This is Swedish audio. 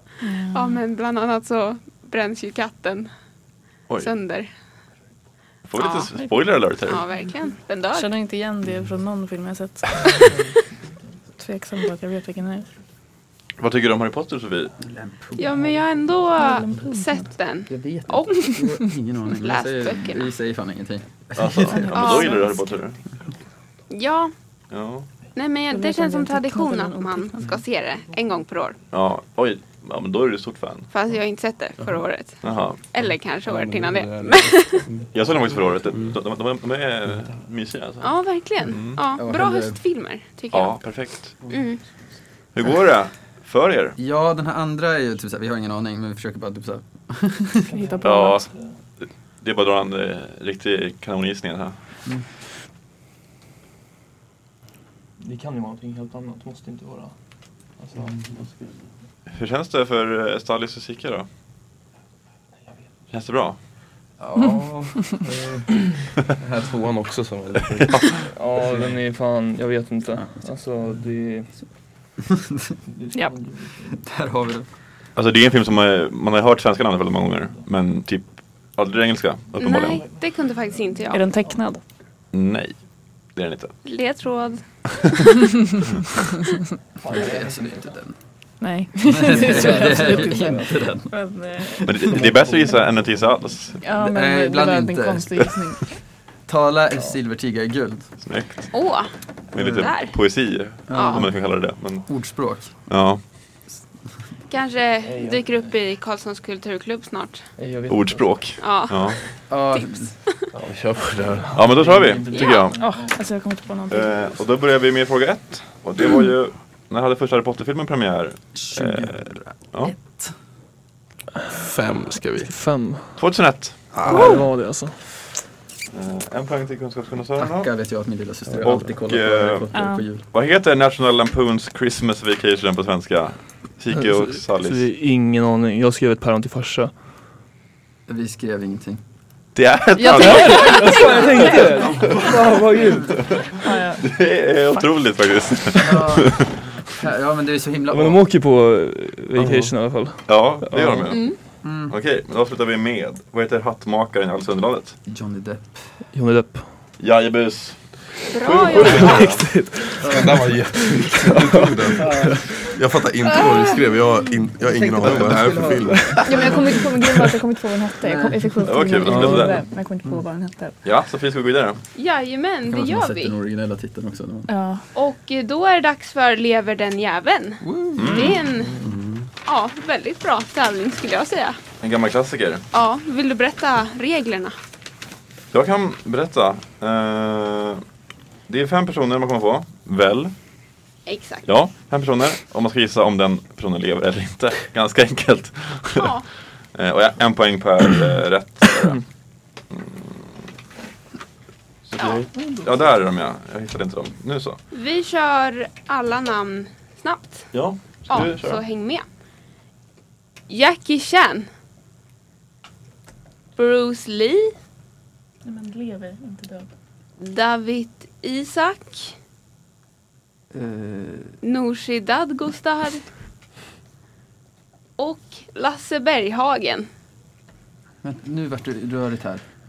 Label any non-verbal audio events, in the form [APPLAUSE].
Ja men bland annat så bränns ju katten Oj. sönder. Får vi lite Ja. spoiler alert Ja här. verkligen. Den Jag dör. känner inte igen det från någon film [LAUGHS] jag sett. Tveksam på att jag vet vilken det är. Vad tycker du om Harry Potter Sofie? Lampoon. Ja men jag har ändå sett den. Jag vet inte. Om. Jag har ingen aning. Vi Läs säger, böckerna. vi säger fan ingenting. [LAUGHS] Alltså, ja, men då gillar du Harry Potter. Ja, Ja. nej men jag, det känns som tradition att man ska se det en gång per år. ja. Oj. Ja men då är du stort fan. Fast jag har inte sett det förra året. Jaha. Eller kanske året innan det. Jag såg dem faktiskt förra året. De, de, de, de är mysiga alltså. [LAUGHS] Ja verkligen. Ja, Ja, bra hellre- höstfilmer tycker Ja, jag. perfekt. Mm. Hur går det? för er? Ja, den här andra är ju typ såhär, vi har ingen aning men vi försöker bara typ såhär. Hitta på Ja, något. det är bara att dra en eh, riktig kanongissning här. Det kan ju vara någonting helt annat, det måste inte vara... Alltså, Hur känns det för eh, Stallis och Sicka då? Känns det bra? Ja, eh, den här tvåan också som var lite... ja, den är fan, jag vet inte. Alltså det... Ja. [LAUGHS] Där har vi det. Alltså det är en film som eh, man har hört svenska namnet väldigt många gånger, men typ aldrig engelska uppenbarligen. Nej, det kunde faktiskt inte Är jag. den tecknad? Nej, det är den inte. Ledtråd. Nej, alltså det är inte den. Nej. Nej, [LAUGHS] Det tror jag absolut det är inte. inte den. Men, eh, Men det, det är bättre att gissa än att gissa alls. ja, men Nej, det ibland var inte. en konstig gissning. [LAUGHS] Tala är silvertiga i guld. Snyggt. Åh, Med lite Där. poesi, Ja. om man kan kalla det det. Men, Ordspråk. ja, kanske dyker upp i Karlssons kulturklubb snart. Nej, jag vet inte. ordspråk. Ja. Ja. Ja, Ja, vi kör på det här. ja, men då kör vi, tycker jag. Åh, alltså jag kommer inte på någonting. Eh, och då börjar vi med fråga ett. Och det var ju, när hade första Harry Potter-filmen premiär? 20. Ja, Fem ska vi. Fem. 2001. Ja, det var det alltså. Eh, en poäng till kunskapskonnoissörerna. Tackar vet jag att min lilla syster Och, alltid kollar på eh, Harry Potter på jul. Vad heter National Lampoons Christmas Vacation på svenska? Kiki Alltså, och Så Sallis. det är ingen aning. Jag skrev ett päron till farsa. Vi skrev ingenting. Det är ett Jag annat. Jag tänkte det! Fan vad grymt! Ja, ja. [LAUGHS] Det är otroligt faktiskt. [LAUGHS] Ja, ja men det är så himla... Men de åker på eh, vacation i alla fall. Ja, det gör de ju. Mm. Mm. Okej, men då avslutar vi med, vad heter hattmakaren i Alsunderlandet? Johnny Depp. Johnny Depp. Jajebus. Bra jobbat. Den där var jätteviktig. Du tog den. Jag fattar inte vad du skrev. Jag har, in, jag har ingen aning vad det här är för film. Ja, men jag kommer inte på, grejen var att jag kommer inte på vad den hette. Jag, kom, jag fick Det var sjunga kul Mm. att du läste den. men jag kommer inte på vad den hette. Ja, Sofie ska vi gå vidare. Jajamän, det Kan man ha gör sett den vi. originella titeln också. Ja. Och eh, då är det dags för Lever den jäveln. Det är en ja, väldigt bra tävling skulle jag säga. En gammal klassiker. Ja, vill du berätta reglerna? Jag kan berätta. Eh, det är fem personer man kommer få. Väl? Exakt. Ja, fem personer. Och man ska gissa om den personen lever eller inte. Ganska enkelt. Ja. [LAUGHS] Eh, och jag- en poäng per eh, rätt. Mm. Sofie? Ja, där är de ja. Jag hittade inte dem. Nu så. Vi kör alla namn snabbt. Ja, ska Ja, du så köra? häng med. Jackie Chan. Bruce Lee. Nej men lever, inte död. David Isak. Eh, Nooshi Dadgostar. Och Lasse Berghagen. Men nu vart det rörigt här.